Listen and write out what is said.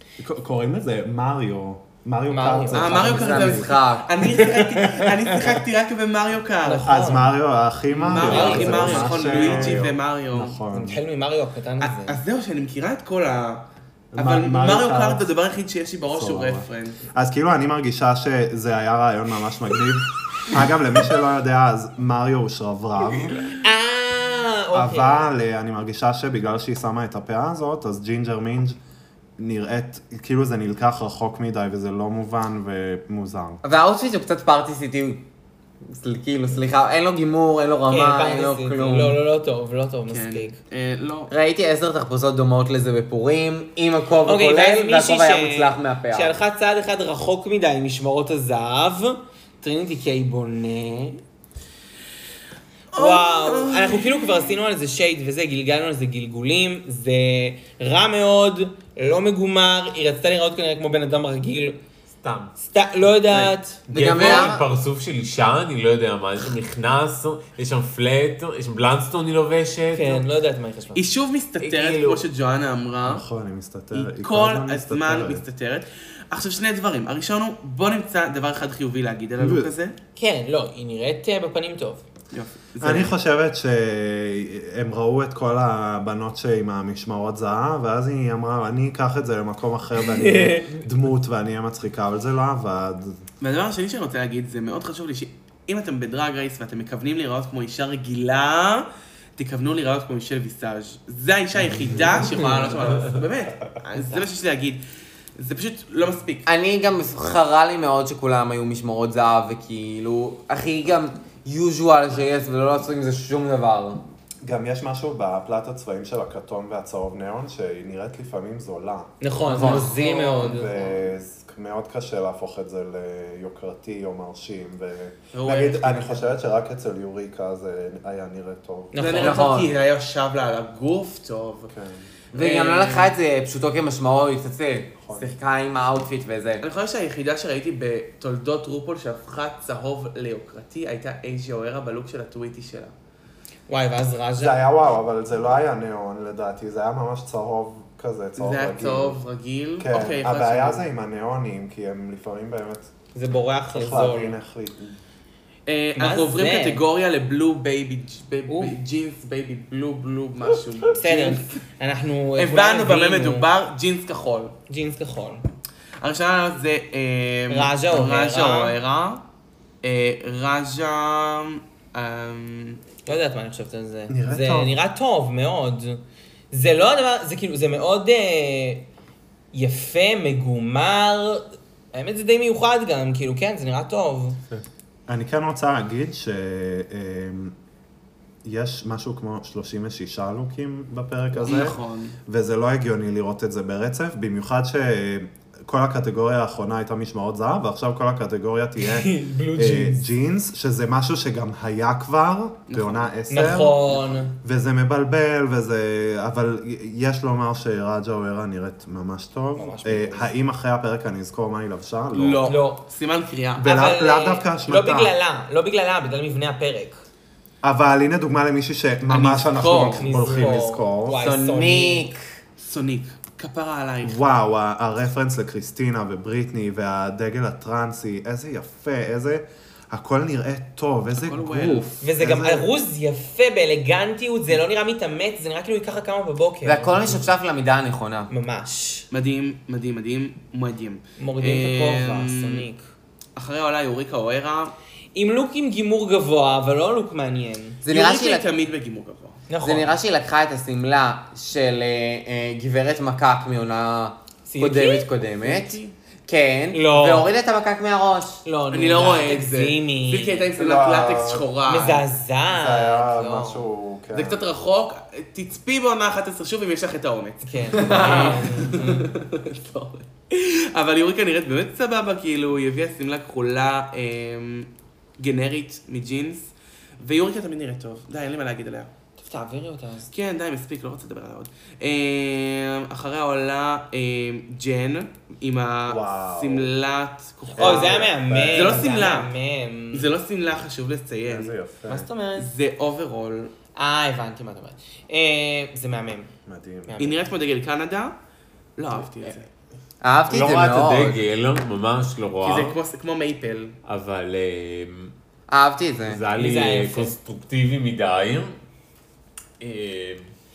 ק- קוראים לזה מריו. מריו מריו. קארט נכון, זה... אה, אחד מריו מזה. קארט זה המשחק. אני שיחקתי- אני שיחקתי רק במריו קארט. נכון. אז מריו, האחי מריו. מריו, זה אחי מריו, ממש, נכון, אה, לואיג'י ומריו. זה נכון. מתחיל ממריו הקטן אז הזה. אז זהו, שאני מכירה את כל ה... מ- אבל מריו מריו קארט. קארט זה הדבר היחיד שיש לי בראש שהוא סבבה. רפרנס. אז כאילו אני מרגישה שזה היה רעיון ממש מגניב. אגב, למי שלא יודע, אז מריו הוא שרברב, אוקיי. אה, אוקיי. אבל אה, אני מרגישה שבגלל שהיא שמה את הפאה הזאת, אז ג'ינג'ר מינג' נראית, כאילו זה נלקח רחוק מדי וזה לא מובן ומוזר. אה. והאוטפיט הוא קצת פארטי סיטי סל- כאילו, סליחה, אין לו גימור, אין לו כן, רמה, פעם אין לו ניסיתי. כלום. לא, לא, לא טוב, לא טוב כן. מספיק. אה, לא. ראיתי עשר תחפושות דומות לזה בפורים, עם הכובע אוקיי, ואז כולל, מישהי והכובע היה ש... מוצלח מהפאה. שהלכה צעד אחד רחוק מדי עם משמרות הזהב, טריניטי קיי בונה. וואו, אנחנו כאילו כבר עשינו על זה שייד וזה, גלגלנו על זה גלגולים, זה רע מאוד, לא מגומר, היא רצתה להיראות כנראה כמו בן אדם רגיל, סתם. סתם, לא יודעת. וגם גבר היה- עם פרצוף של אישה, אני לא יודע מה, נכנס, יש שם פלט, יש שם בלנסטון היא לובשת. כן, לא יודעת מה היא חשבה. היא שוב מסתתרת, כמו כאילו- שג'ואנה אמרה. נכון, היא מסתתרת. היא כל הזמן הזמן מסתתרת. מסתתרת. עכשיו, שני דברים. הראשון הוא, בוא נמצא דבר אחד חיובי להגיד על הלוק ו- הזה. כן, לא, היא נראית אה, בפנים טוב. יופי. זה- אני חושבת שהם ראו את כל הבנות שעם המשמרות זהב, ואז היא אמרה, אני אקח את זה למקום אחר ואני אהיה דמות ואני אהיה מצחיקה, אבל זה לא עבד. והדבר השני שאני רוצה להגיד, זה מאוד חשוב לי שאם אתם בדרג רייס ואתם מכוונים להיראות כמו אישה רגילה, תכוונו להיראות כמו מישל ויסאז'. זה האישה היחידה שיכולה לעלות שם על המסך, באמת. זה מה שיש לי להגיד. זה פשוט לא מספיק. אני גם, חרה לי מאוד שכולם היו משמרות זהב, וכאילו, הכי גם usual שיש, ולא לעשות עם זה שום דבר. גם יש משהו בפלט הצבעים של הכתום והצהוב ניאון, שהיא נראית לפעמים זולה. נכון, זה נכון. מוזיא מאוד. ומאוד קשה להפוך את זה ליוקרתי או מרשים. ו- ראו, נגיד, איך- אני חושבת שרק אצל יוריקה זה היה נראה טוב. נכון. זה נראה נכון. טוב כי זה היה ישב לה על הגוף טוב. כן. והיא גם לא אה. לקחה את זה פשוטו כמשמעו, היא קצת אה, שיחקה עם האוטפיט וזה. אני חושב שהיחידה שראיתי בתולדות רופול שהפכה צהוב ליוקרתי הייתה אייג'י אוהרה בלוק של הטוויטי שלה. וואי, ואז זה ראז'ה. היה וואו, אבל זה לא היה ניאון לדעתי, זה היה ממש צהוב כזה, צהוב זה רגיל. היה צהוב רגיל. אוקיי, כן, יכול להיות הבעיה שאני- זה עם הניאונים, כי הם לפעמים באמת זה בורח צריך לזול. להבין איך... ל- אה, מה אנחנו עוברים זה? קטגוריה לבלו בייבי אוף. ג'ינס בייבי בלו בלו משהו. בסדר, לא ג'ינס. אנחנו... אה, כולנו הבנו במה הבינו. מדובר, ג'ינס כחול. ג'ינס כחול. הראשונה זה... אה, ראז'ה אוהרה. ראז'ה אוהרה. אה, ראז'ה... אה, לא יודעת מה אני חושבת על זה. נראה זה טוב. נראה טוב, מאוד. זה לא הדבר, זה כאילו, זה מאוד אה, יפה, מגומר. האמת זה די מיוחד גם, כאילו, כן, זה נראה טוב. אני כן רוצה להגיד ש... אמ, יש משהו כמו 36 לוקים בפרק הזה, נכון. וזה לא הגיוני לראות את זה ברצף, במיוחד שכל הקטגוריה האחרונה הייתה משמרות זהב, ועכשיו כל הקטגוריה תהיה בלו אה, ג'ינס, שזה משהו שגם היה כבר בעונה 10. נכון. וזה מבלבל, וזה... אבל יש לומר שראג'ה אוהרה נראית ממש טוב. ממש אה, האם אחרי הפרק אני אזכור מה היא לבשה? לא. לא. סימן קריאה. ולאו אבל, לאו אה, דווקא לא אשמתה. בגללה, לא בגללה, בגלל מבנה הפרק. אבל הנה דוגמה למישהי שממש אני אנחנו אזכור, הולכים- הולכים לזכור. וואי, סוניק. סוניק. סוניק, כפרה עלייך. וואו, ה- הרפרנס לקריסטינה ובריטני והדגל הטרנסי, איזה יפה, איזה... הכל נראה טוב, איזה הכל גוף. וזה גם איזה- ארוז יפה באלגנטיות, זה לא נראה מתאמץ, זה נראה כאילו היא ככה קמה בבוקר. והכל משפשף למידה הנכונה. ממש. מדהים, מדהים, מדהים, מדהים. מורידים את הכובע, אמ, סוניק. אחריה עולה יוריקה אוהרה. עם לוק עם גימור גבוה, אבל לא לוק מעניין. זה נראה יוריקה שהיא היא תמיד בגימור גבוה. נכון. זה נראה שהיא לקחה את השמלה של אה, אה, גברת מקק מעונה סילקי? קודמת קודמת. סילקי? כן. לא. והורידה את המקק מהראש. לא, נו, אני לא די, רואה את זה. תגזימי. סילקי הייתה עם סמלת לא. לטקס שחורה. מזעזעת. זה היה לא. משהו, כן. זה קצת רחוק, תצפי בעונה 11 שוב אם יש לך את האומץ. כן. סורי. אבל יוריקה נראית באמת סבבה, כאילו, היא הביאה שמלה כחולה אמ, גנרית מג'ינס, ויוריקה תמיד נראית טוב. די, אין לי מה להגיד עליה. טוב, תעבירי אותה אז. כן, די, מספיק, לא רוצה לדבר עליה עוד. אמ, אחריה עולה אמ, ג'ן, עם השמלת כוכב. אוי, אה, זה היה מהמם. זה לא היה שמלה. מהמם. זה לא שמלה, חשוב לציין. איזה יפה, מה זאת אומרת? זה אוברול. אה, הבנתי מה את אומרת. אה, זה מהמם. מדהים. מהמם. היא נראית כמו דגל קנדה, לא אהבתי את זה. אהבתי את לא זה רואה את מאוד. הדגל, ממש לא כי רואה, זה כמו- כמו מייפל. אבל אמ, אהבתי את זה. זה היה זה לי היה אה, יפה. קונסטרוקטיבי מדי. אמ,